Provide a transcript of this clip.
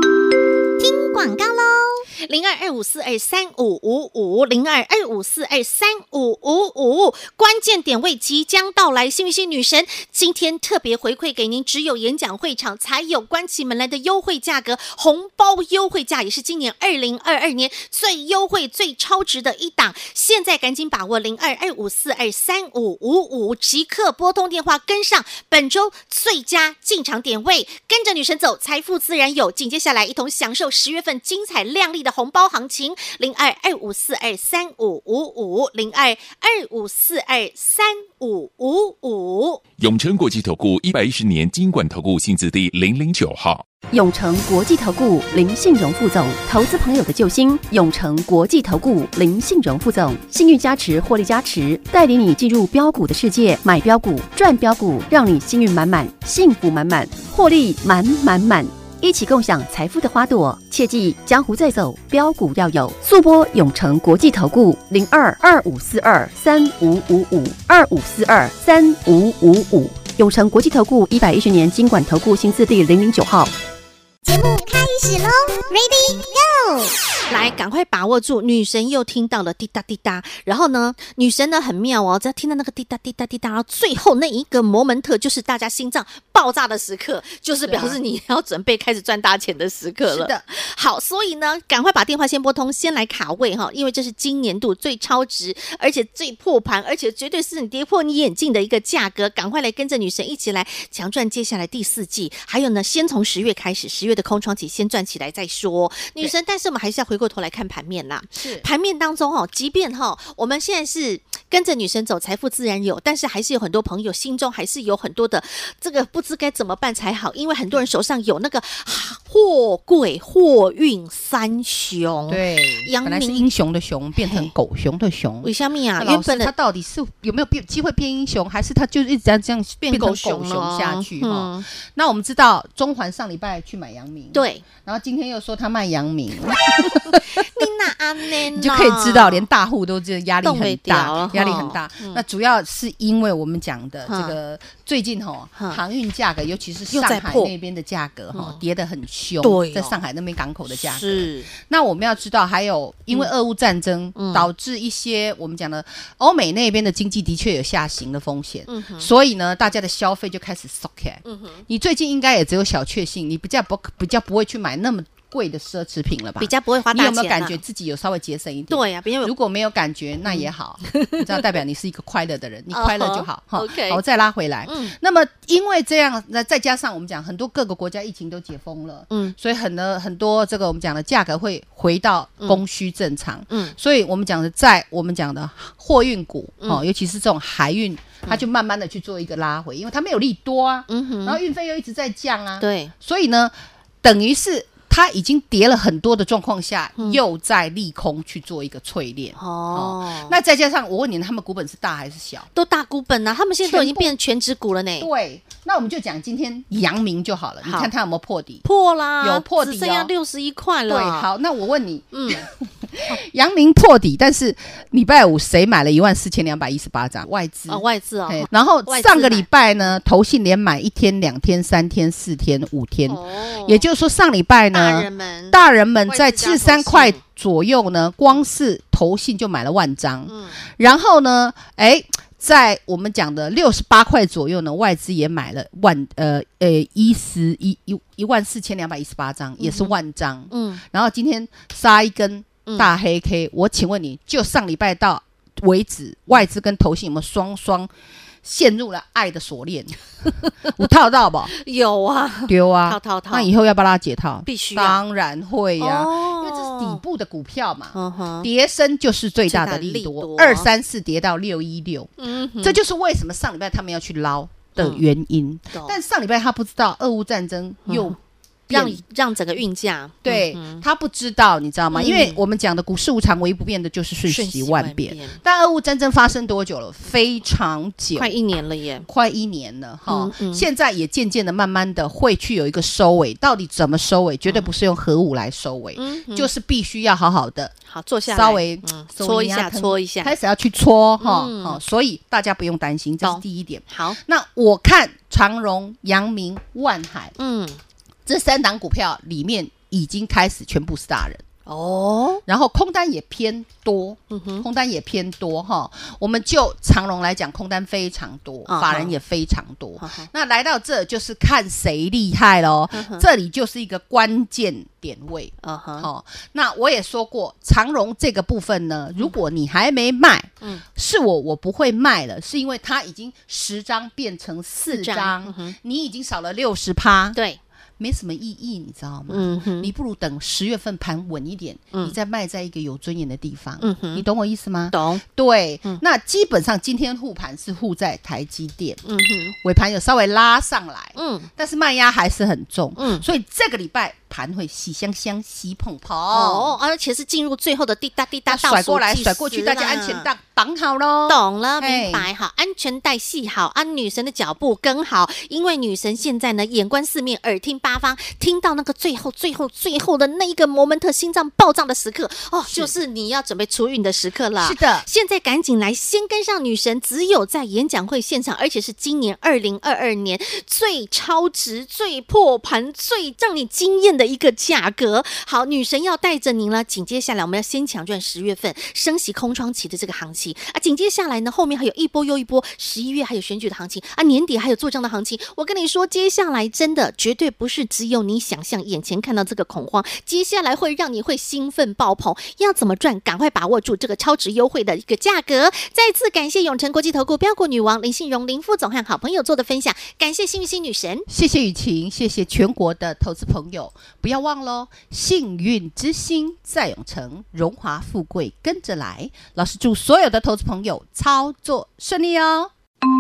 听广告喽。零二二五四二三五五五零二二五四二三五五五，关键点位即将到来，幸运星女神今天特别回馈给您，只有演讲会场才有关起门来的优惠价格，红包优惠价也是今年二零二二年最优惠、最超值的一档，现在赶紧把握零二二五四二三五五五，即刻拨通电话跟上本周最佳进场点位，跟着女神走，财富自然有。紧接下来一同享受十月份精彩亮丽的红包行情，零二二五四二三五五五零二二五四二三五五五。永诚国际投顾一百一十年金管投顾性质第零零九号。永诚国际投顾林信荣副总，投资朋友的救星。永诚国际投顾林信荣副总，幸运加持，获利加持，带领你进入标股的世界，买标股，赚标股，让你幸运满满，幸福满满，获利满满满。一起共享财富的花朵，切记江湖再走，标股要有。速播永诚国际投顾零二二五四二三五五五二五四二三五五五。永诚国际投顾一百一十年经管投顾新字第零零九号。节目开始喽，Ready Go！来，赶快把握住！女神又听到了滴答滴答，然后呢，女神呢很妙哦，只要听到那个滴答滴答滴答，然后最后那一个 moment 就是大家心脏爆炸的时刻，就是对啊表示你 要准备开始赚大钱的时刻了。是的，好，所以呢，赶快把电话先拨通，先来卡位哈，因为这是今年度最超值，而且最破盘，而且绝对是你跌破你眼镜的一个价格，赶快来跟着女神一起来强赚接下来第四季，还有呢，先从十月开始，十月的空窗期先赚起来再说。女神，但是我们还是要回过头来看盘面啦。是盘面当中哦，即便哈、我们现在是跟着女神走，财富自然有，但是还是有很多朋友心中还是有很多的这个不知该怎么办才好，因为很多人手上有那个啊货柜货运三雄，，对，哦阳本来是明英雄的雄变成狗熊的熊。为什么啊？那原老师本他的到底是有没有变机会变英雄，还是他就一直这样这样变成狗熊了下去哦哈、嗯，那我们知道中环上礼拜去买阳明，，对，嗯然后今天又说他卖阳明，你哪安呢？你就可以知道，连大户都这压力动很不了了大哈，压力很大。那主要是因为我们讲的嗯这个最近哈，嗯航运价格，尤其是又上在海破嗯那边的价格哈，跌得很凶对哦，在上海那边港口的价格。是那我们要知道，还有因为俄乌战争、嗯导致一些我们讲的欧美那边的经济的确有下行的风险，嗯哼所以呢，大家的消费就开始缩起来。嗯哼，你最近应该也只有小确幸，你比较不比较不会去买那么贵的奢侈品了吧？比较不会花你大有钱没啊，有感觉自己有稍微节省一点？对啊呀、比较有如果没有感觉，那 也好，你知道代表你是一个快乐的人，你快乐就好哦哈。 OK 好我再拉回来嗯。那么因为这样，那再加上我们讲很多各个国家疫情都解封了，嗯所以很多很多这个我们讲的价格会回到供需正常。嗯所以我们讲的在我们讲的货运股哦，嗯尤其是这种海运，它就慢慢的去做一个拉回，因为它没有利多啊，嗯哼，然后运费又一直在降啊，对，所以呢，等于是它已经跌了很多的状况下，又在利空去做一个淬炼。嗯哦，那再加上我问你，他们股本是大还是小？都大股本啊，他们现在都已经全部变成全职股了呢，对，那我们就讲今天阳明就好了，你好看它有没有破底？破啦，有破底只剩下哦六十一块对，了。，好，那我问你，嗯，阳明破底，但是礼拜五谁买了一万四千两百一十八张外资？哦，外资哦嘿，然后外资上个礼拜呢，投信连买一天、两天、三天、四天、五天，哦也就是说上礼拜大呢，人们，大人们在外资七加十投三信块左右呢，光是投信就买了万张，嗯然后呢，哎，在我们讲的六十八块左右呢，外资也买了万呃呃一十一一一万四千两百一十八张，也是万张。嗯，然后今天杀一根嗯大黑 K，、我请问你就上礼拜到为嗯止，外资跟投信有没有双双陷入了爱的锁链？ 我套 到不？有啊，丢啊！套套套那以后要不要拉解套？必须啊，当然会呀、因为这是底哦，部的股票嘛，嗯哼，跌升就是最大最大的的利利多，多二三四跌到六一六，嗯哼，这就是为什么上礼拜他们要去捞的原因。懂但上礼拜他不知道俄乌战争又变哦嗯让让整个运价对嗯哼他不知道，你知道吗？嗯因为我们讲的股市无常，唯一不变的就是瞬息万变。瞬息但俄乌战争发生多久了？非常久，快一年了耶，快一年了哈，嗯嗯现在也渐渐的、慢慢的会去有一个收尾。到底怎么收尾？绝对不是用核武来收尾，嗯哼，就是必须要好好的好坐下来，稍微嗯手搓一捏啊下，疼搓一下，开始要去搓哈嗯哦，所以大家不用担心，这是懂第一点。好，那我看长荣、阳明、万海嗯这三档股票里面，已经开始全部是大人。哦，然后空单也偏多，嗯空单也偏多哈。我们就长隆来讲，空单非常多，嗯哼法人也非常多。嗯哼那来到这就是看谁厉害喽，这里就是一个关键点位。嗯哼，哦，那我也说过，长荣这个部分呢，如果你还没卖，嗯是我我不会卖了，是因为它已经十张变成四四张张，嗯哼你已经少了六十趴，对，没什么意义，你知道吗？嗯哼，你不如等十月份盘稳一点，嗯你再卖在一个有尊严的地方。嗯哼你懂我意思吗？懂，嗯对，那基本上今天护盘是护在台积电，嗯哼，尾盘有稍微拉上来，嗯但是卖压还是很重。嗯。所以这个礼拜盘会喜香香、喜碰碰，哦，而且是进入最后的滴答滴答那倒甩数过来计甩过去，时大家啦安全带绑好喽。懂了，哦嘿明白好，安全带系好，按女神的脚步跟好，因为女神现在呢，眼观四面，耳听八方，听到那个最后、最后、最后的那一个 moment，心脏爆炸的时刻，哦，就是你要准备出运的时刻了。是的现在赶紧来，先跟上女神，只有在演讲会现场，而且是今年二零二二年最超值、最破盘、最让你惊艳的一个价格。好，女神要带着您了。紧接下来，我们要先抢赚十月份升息空窗期的这个行情啊！紧接下来呢，后面还有一波又一波，十一月还有选举的行情啊，年底还有做账的行情。我跟你说，接下来真的绝对不是只有你想象眼前看到这个恐慌，接下来会让你会兴奋爆棚。要怎么赚？赶快把握住这个超值优惠的一个价格。再次感谢永诚国际投顾标股女王林信荣林副总和好朋友做的分享，感谢幸运星女神。谢谢雨晴，谢谢全国的投资朋友，不要忘喽！幸运之星在永城，荣华富贵跟着来。老师祝所有的投资朋友操作顺利哦！